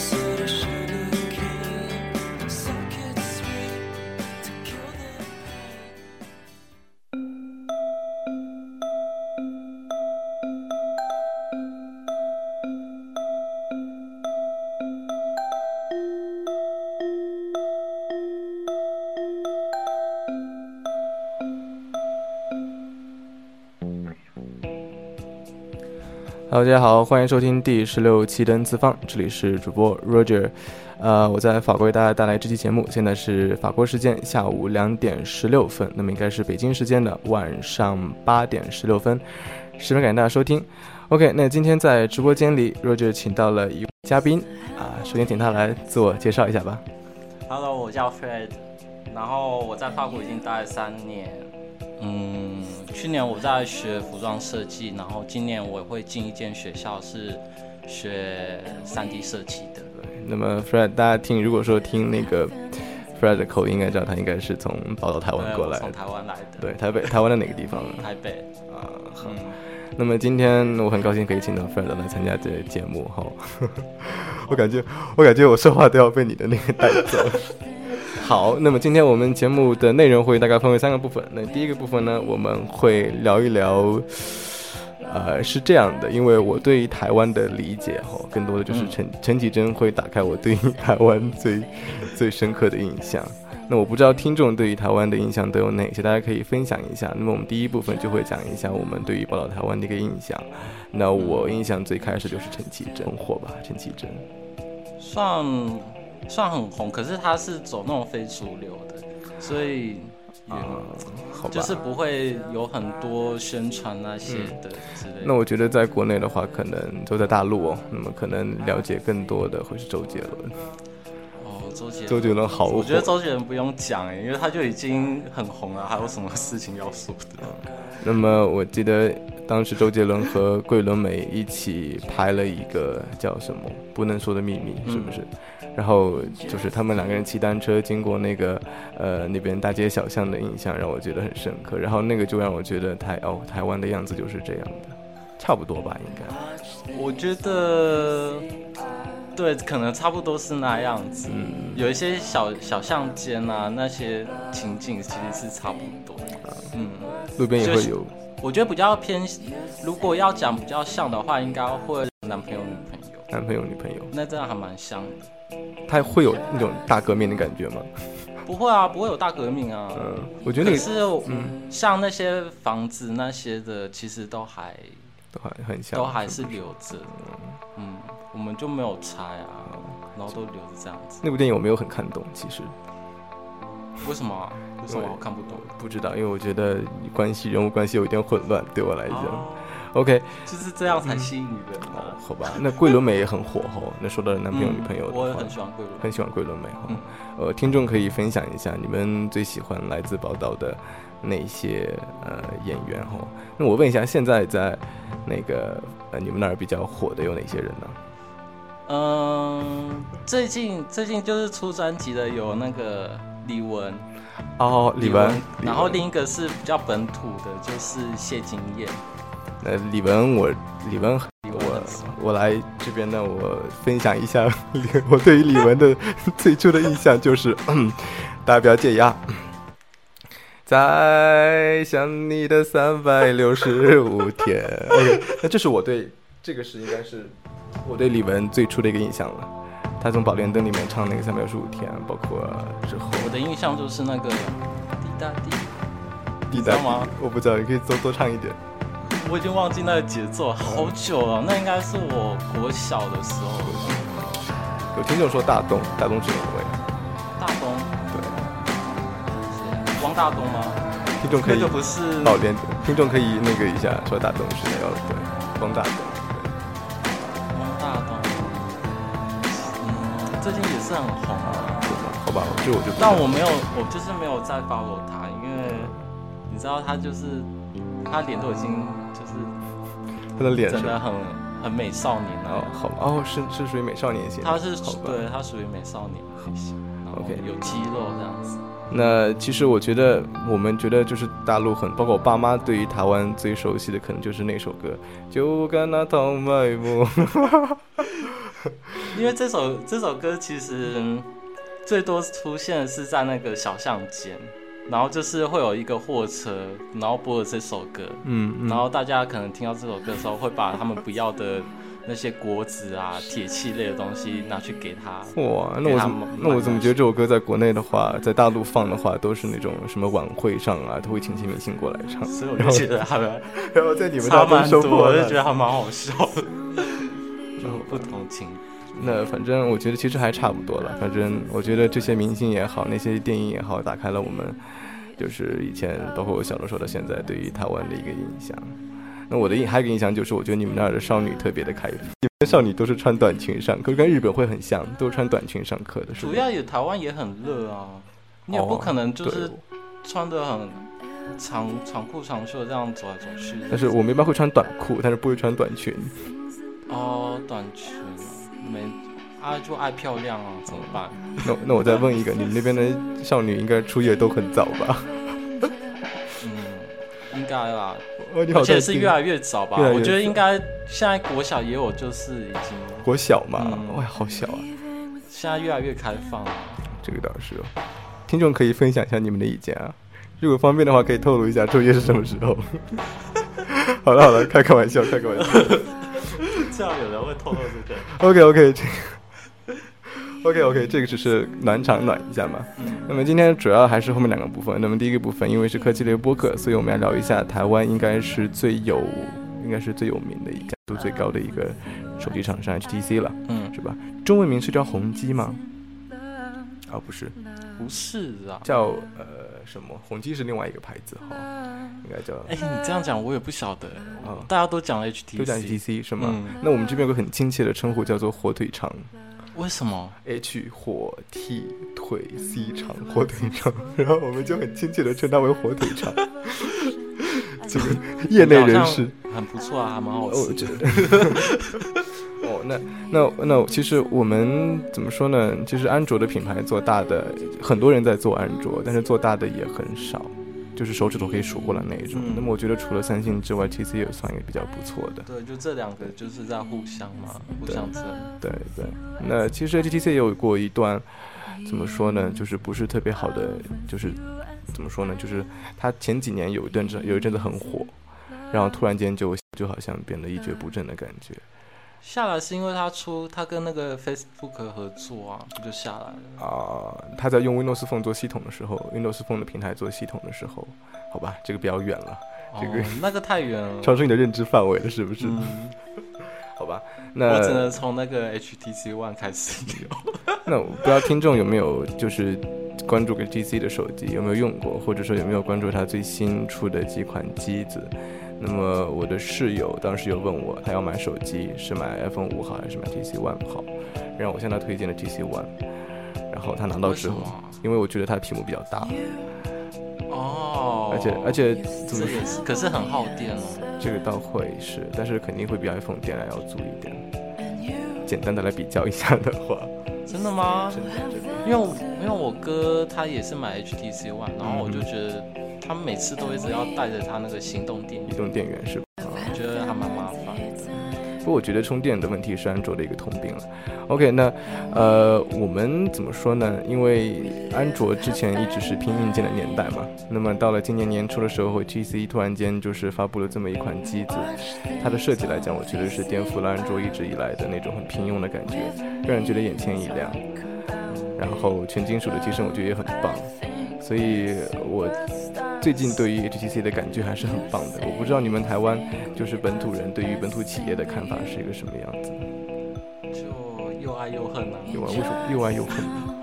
Hello，大家好，欢迎收听第十六期的 N 次方，这里是主播 Roger，呃，我在法国为大家带来这期节目，现在是法国时间下午两点十六分，那么应该是北京时间的晚上八点十六分，十分感谢大家收听。OK，那今天在直播间里，Roger 请到了一位嘉宾啊，首先请他来自我介绍一下吧。 Hello，我叫 Fred，然后我在法国已经待了三年。嗯，去年我在学服装设计，然后今年我会进一间学校是学 3D 设计的。那么 Fred，大家听，如果说听那个 Fred 的口音，应该知道他应该是从宝岛台湾呃过我来从的，台湾来的，对，台北台湾的哪个地方呢？台北。啊，好。嗯，那么今天我很高兴可以请到 Fred 来参加这节目哈， 我感觉我感觉我说话都要被你的那个带走。好，那么今天我们节目的内容会大概分为三个部分。那第一个部分呢，我们会聊一聊，呃，是这样的，因为我对于台湾的理解哈，更多的就是陈、陈绮贞会打开我对于台湾最最深刻的印象。那我不知道听众对于台湾的印象都有哪些，大家可以分享一下。那么我们第一部分就会讲一下我们对于报道台湾的一个印象。那我印象最开始就是陈绮贞很火吧，陈绮贞，算算很红，可是它是走那种非主流的，所以也啊好吧。就是不会有很多宣传那些的之类的。那我觉得在国内的话，可能都在大陆哦，那么可能了解更多的会是周杰伦。哦，周杰伦周杰伦好火，我觉得周杰伦不用讲欸，因为他就已经很红了，还有什么事情要说的？那么我记得当时周杰伦和桂纶镁一起拍了一个叫什么《不能说的秘密》，是不是？嗯然后就是他们两个人骑单车经过那个呃那边大街小巷的印象让我觉得很深刻，然后那个就让我觉得台哦台湾的样子就是这样的，差不多吧应该。啊我觉得，对，可能差不多是那样子。嗯有一些小小巷间啊，那些情景其实是差不多。嗯，路边也就会是有我觉得比较偏，如果要讲比较像的话，应该会男朋友女朋友，男朋友女朋友，那真的还蛮像的。他会有那种大革命的感觉吗？不会啊，不会有大革命啊。嗯，我觉得可那个是，嗯像那些房子那些的，其实都还都还很像，都还是留着，嗯，我们就没有拆啊，然后都留着这样子。那部电影我没有很看懂，其实。为什么啊、为什么我看不懂？不知道，因为我觉得关系人物关系有点混乱，对啊我来讲。哦 OK，就是这样才吸引人啊！好吧。那桂纶镁也很火吼。那说到男嗯朋友、女朋友的嗯 我也话很喜欢桂纶。很喜欢桂纶镁哈嗯。呃，听众可以分享一下你们最喜欢来自宝岛的那些呃演员哈。那我问一下，现在在那个呃你们那儿比较火的有哪些人呢？嗯，最近最近就是出专辑的有那个李玟，哦，李玟，李然后玟另一个是比较本土的，就是谢金燕。呃李玟我李玟李玟我很喜欢我来这边呢，我分享一下李 我对于李玟的 最初的印象就是， 大家不要介意啊。再想你的三百六十五天，哎，那这是我对这个是应该是我对李玟最初的一个印象了。她从《宝莲灯》里面唱那个三百六十五天，包括之后我的印象就是那个滴答滴，地知道带吗，我不知道，你可以多多唱一点。我已经忘记那个节奏好久了，那应该是我国小的时候了。有听众说大东，大东是哪位？大东，对，是汪大东吗？听众可那以个不是老哦连听众可以那个一下说大东是要对光大东，汪大东，嗯，最近也是很红啊，对吗？好吧，这我就不但我没有，我就是没有再 follow 他，因为你知道他就是他脸都已经就是他的脸真上的很很美少年啊。哦，好吧，哦，是是属于美少年型的，他是好吧对，他属于美少年类型，然后 OK 有肌肉这样子。那其实我觉得，我们觉得就是大陆很，包括我爸妈对于台湾最熟悉的，可能就是那首歌《就干那糖麦木》。因为这首这首歌其实嗯最多出现的是在那个小巷间，然后就是会有一个货车，然后播了这首歌，嗯，嗯然后大家可能听到这首歌的时候，会把他们不要的那些锅子啊、铁器类的东西拿去给 他。哇，那给我他怎么们那我怎么觉得买这首歌在国内的话，在大陆放的话，都是那种什么晚会上啊，都会请些明星过来唱，所以我就觉得他们然后在你们差那都蛮收多，获我就了觉。得还蛮 好笑的，就不同情那反正我觉得其实还差不多了，反正我觉得这些明星也好，那些电影也好，打开了我们就是以前包括我小的时候到现在对于台湾的一个印象。那我的印还有一个印象就是，我觉得你们那儿的少女特别的开放，你们的少女都是穿短裙上课，跟日本会很像，都是穿短裙上课的，是不主是？要也台湾也很热啊，你也不哦可能就是对穿的很长长裤长袖这样走来走去。但是我们一般会穿短裤，但是不会穿短裙。哦，短裙没啊，就爱漂亮啊，怎么办？那那我再问一个，你们那边的少女应该出夜都很早吧？ 嗯，应该啦，哦，你好而在且听，是越来越早吧？越来越我觉得应该现在国小也有，就是已经国小嘛，嗯哇，好小啊！现在越来越开放了、这个倒是哦，听众可以分享一下你们的意见啊。如果方便的话，可以透露一下周夜是什么时候。 好了好了，开个玩笑，开个玩笑。这样有人会透露这个。 OK OK，这个 OK OK，这个只是暖场暖一下嘛。那么今天主要还是后面两个部分。那么第一个部分，因为是科技类播客，所以我们要聊一下台湾应该是最有，应该是最有名的一家度最高的一个手机厂商 HTC 了，嗯，是吧？中文名是叫宏基吗？啊，不是，不是啊。叫呃什么？宏基是另外一个牌子哈，应该叫哎、你这样讲我也不晓得，啊，大家都讲 HTC，都叫 HTC 是吗？嗯那我们这边有个很亲切的称呼叫做火腿肠。为什么？ H 火 T 腿 C 肠火腿肠，然后我们就很亲切的称它为火腿肠。 这个业内人士，很不错啊，还蛮好哦吃这的。 哦，那那那，其实我们怎么说呢？其实安卓的品牌做大的，很多人在做安卓，但是做大的也很少，就是手指头可以数过来那一种。嗯那么我觉得除了三星之外，TC 也算一个比较不错的。对，就这两个就是在互相嘛，互对相争。对对，那其实 HTC 也有过一段，怎么说呢，就是不是特别好的，就是怎么说呢，就是它前几年有一段子有一阵子很火，然后突然间就就好像变得一蹶不振的感觉。下来是因为他出他跟那个 Facebook 合作啊，就下来了。啊、他在用 Windows Phone 做系统的时候，Windows Phone 的平台做系统的时候，好吧，这个比较远了，这个 哦、那个太远了。超出你的认知范围了，是不是？嗯， 好吧，我只那能从那个 HTC One 开始聊。那我不知道听众有没有就是关注个 GC 的手机，有没有用过，或者说有没有关注它最新出的几款机子？那么我的室友当时有问我，他要买手机是买 iPhone 五好还是买 GC One 好，然后我向他推荐了 GC One，然后他拿到为什之后，么因为我觉得它的屏幕比较大，哦，而且而且怎么这也是，可是很耗电哦。这个倒会是，但是肯定会比 iPhone 电量要足一点。简单的来比较一下的话，真的吗？真的真的因为我因为我哥他也是买 HTC One，然后我就嗯觉得他每次都一直要带着他那个行动电移源，动电源是吧？我觉得还蛮麻烦的。不过我觉得充电的问题是安卓的一个通病了。OK，那呃，我们怎么说呢？因为安卓之前一直是拼硬件的年代嘛，那么到了今年年初的时候，GC 突然间就是发布了这么一款机子，它的设计来讲，我觉得是颠覆了安卓一直以来的那种很平庸的感觉，让人觉得眼前一亮。然后全金属的机身，我觉得也很棒，所以我最近对于 HTC 的感觉还是很棒的。我不知道你们台湾就是本土人对于本土企业的看法是一个什么样子？就又爱又恨啊。有啊，为什么又爱又恨？